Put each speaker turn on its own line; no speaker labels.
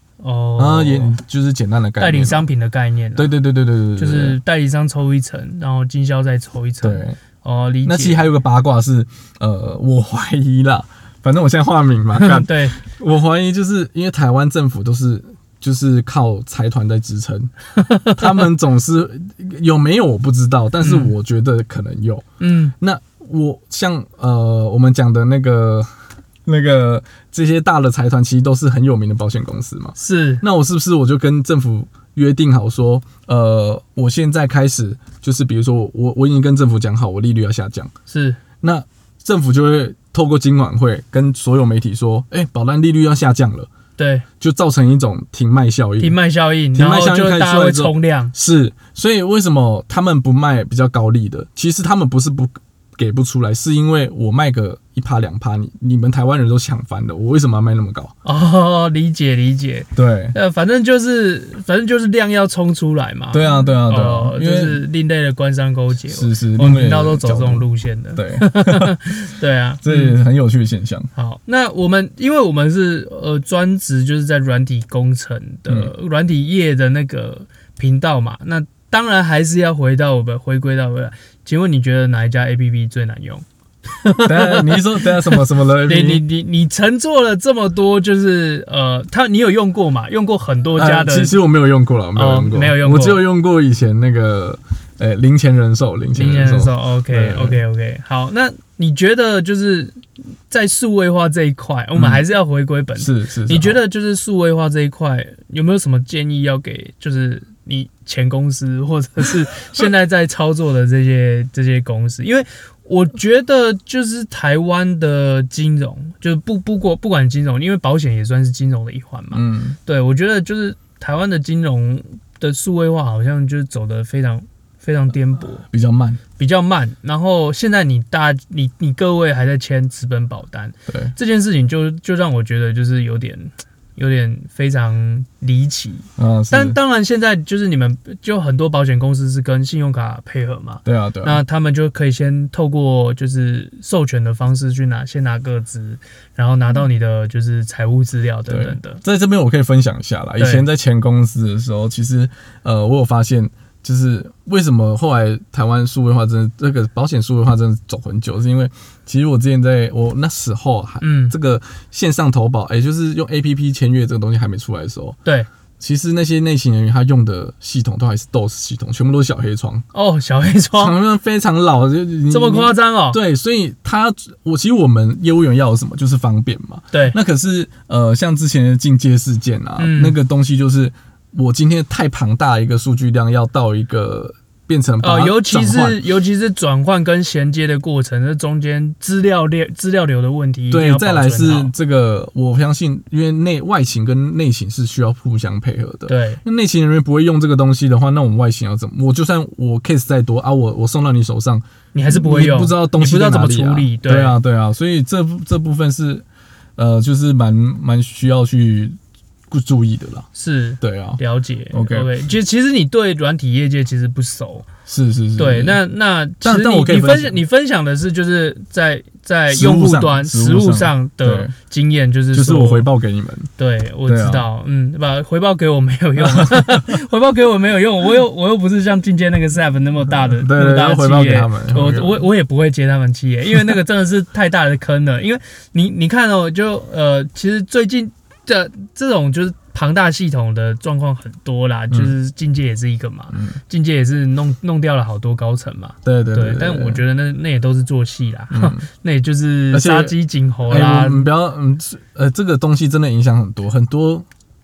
然
哦
后，也就是简单的概念。
代理，商品的概念啊，
对对对对对对，对
就是代理商抽一层，然后经销再抽一层。
对。
哦，理解。
那其实还有个八卦是，呃，我怀疑啦， 反正我现在化名 嘛，干
嗯对，
我怀疑就是因为台湾政府都是就是靠财团在 支撑，他们总是有没有我不知道，但是
嗯
我觉得可能有。
嗯，
那我像呃，我们讲的那个那个这些大的财团，其实都是很有名的保险公司嘛。
是
那我是不是我就跟政府约定好说，呃，我现在开始就是比如说我我我已经跟政府讲好，我利率要下降，
是，
那政府就会透过金管会跟所有媒体说，哎、保单利率要下降了，
对，
就造成一种停卖效应。
停卖效应，
嗯停
然
卖
后
效应
就
开始
大家
出来
会
之后
冲量，
是，所以为什么他们不卖比较高利的？其实他们不是不给不出来，是因为我卖个一趴两趴，你你们台湾人都抢翻了，我为什么要卖那么高？
哦， 理解理解。
对，啊
呃，反正就是，反正就是量要冲出来嘛。
对啊，对啊，对啊
哦，，
因
就
为
是另类的官商勾结。哦
是是，
我们
另类
频道都
的
走
角
这种
度，
路线的。
对，
对啊，
这
嗯
也很有趣的现 象。
好，那我们因为我们是呃专职就是在软体工程的
嗯
软、体业的那个频道嘛，那当然还是要回到我们回归到回来。请问你觉得哪一家 A P P 最难用？
等下啊你是说等下什么什么了？
你你你你乘坐了这么多，就是呃，它你有用过嘛？用过很多家的，
呃其实我没有用过了，我没有
哦
用过，
没有用过
我只有用过以前那个，呃，零钱人寿，零钱
零钱人
人
寿
寿，
，OK
对
OK OK，好，那你觉得就是在数位化这一块，我们
嗯
还是要回归本质。
是是。
你
是
觉得就是数位化这一块有没有什么建议要给？就是你前公司或者是现在在操作的这些 这些公司，因为我觉得就是台湾的金融，就是不不过不管金融，因为保险也算是金融的一环嘛。
嗯，
对，我觉得就是台湾的金融的数位化好像就是走的非常非常颠簸，
比较慢，
比较慢。然后现在你大你你各位还在签资本保单，
对，
这件事情就就让我觉得就是有点有点非常离奇。
嗯，是
但当然现在就是你们就很多保险公司是跟信用卡配合嘛。
对啊，对啊
那，他们就可以先透过就是授权的方式去拿，先拿个资，然后拿到你的就是财务资料等等的。
在这边我可以分享一下啦。以
对
前在前公司的时候，其实呃，我有发现，就是为什么后来台湾数位化真的这个保险数位化真的走很久，是因为其实我之前在我那时候还、
嗯，
这个线上投保，哎、就是用 A P P 签约这个东西还没出来的时候，
对。
其实那些内勤人员他用的系统都还是 DOS 系统，全部都是小黑窗，
哦，小黑 窗
常常非常老，就
这么夸
张。
张哦？
对，所以他我其实我们业务员要的什么就是方便嘛。
对
那可是呃，像之前的进阶事件啊，
嗯
那个东西就是我今天太庞大的一个数据量，要到一个变成把
呃，
它
尤其
转换
是尤其是转换跟衔接的过程，这中间资料链资料流的问题一定
对，
要
再
保
来
存好
是这个，我相信因为内外勤跟内勤是需要互相配合的。。
对
那内勤人员不会用这个东西的话，那我们外勤要怎么？我就算我 case 再多啊，我我送到你手上，
你还是不会用，
你不知道东西
你不知道
在
怎
哪
么
里啊
处理，
对，啊，对啊，所以这这部分是呃，就是蛮蛮需要去注注意的啦。
是
对啊，
了解。
OK
OK，其实其实你对软体业界其实不熟，
是是是。
对，
是
那那其
但
实
但
你
我可以
你
分
分
享
享你分享的是就是在在
实物
用户
上
端
实物
实物
上
上的
对
经验，就是
就是
说
我回报给你们。
对，我
对
知
啊
道，嗯，把回报给我没有用， 回报给我没有用，我又我又不是像进阶那个 SAP 那么大的，
嗯对
那么大的
要
企
回
业，
报给他们
我
回报给他们
我我也不会接他们企 业，因为那个真的是太大的坑了，因为你你看哦，就呃，其实最近的这种就是。庞大系统的状况很多啦，
嗯
就是境界也是一个嘛，
嗯
境界也是弄弄掉了好多高层嘛。
对对
对
对，，
但我
得。
觉得那那也都是做戏啦，
嗯
那也就是
而且
杀鸡儆猴
哎，
啦
我，们不要，嗯，是呃，这个东西真的影响很多很多。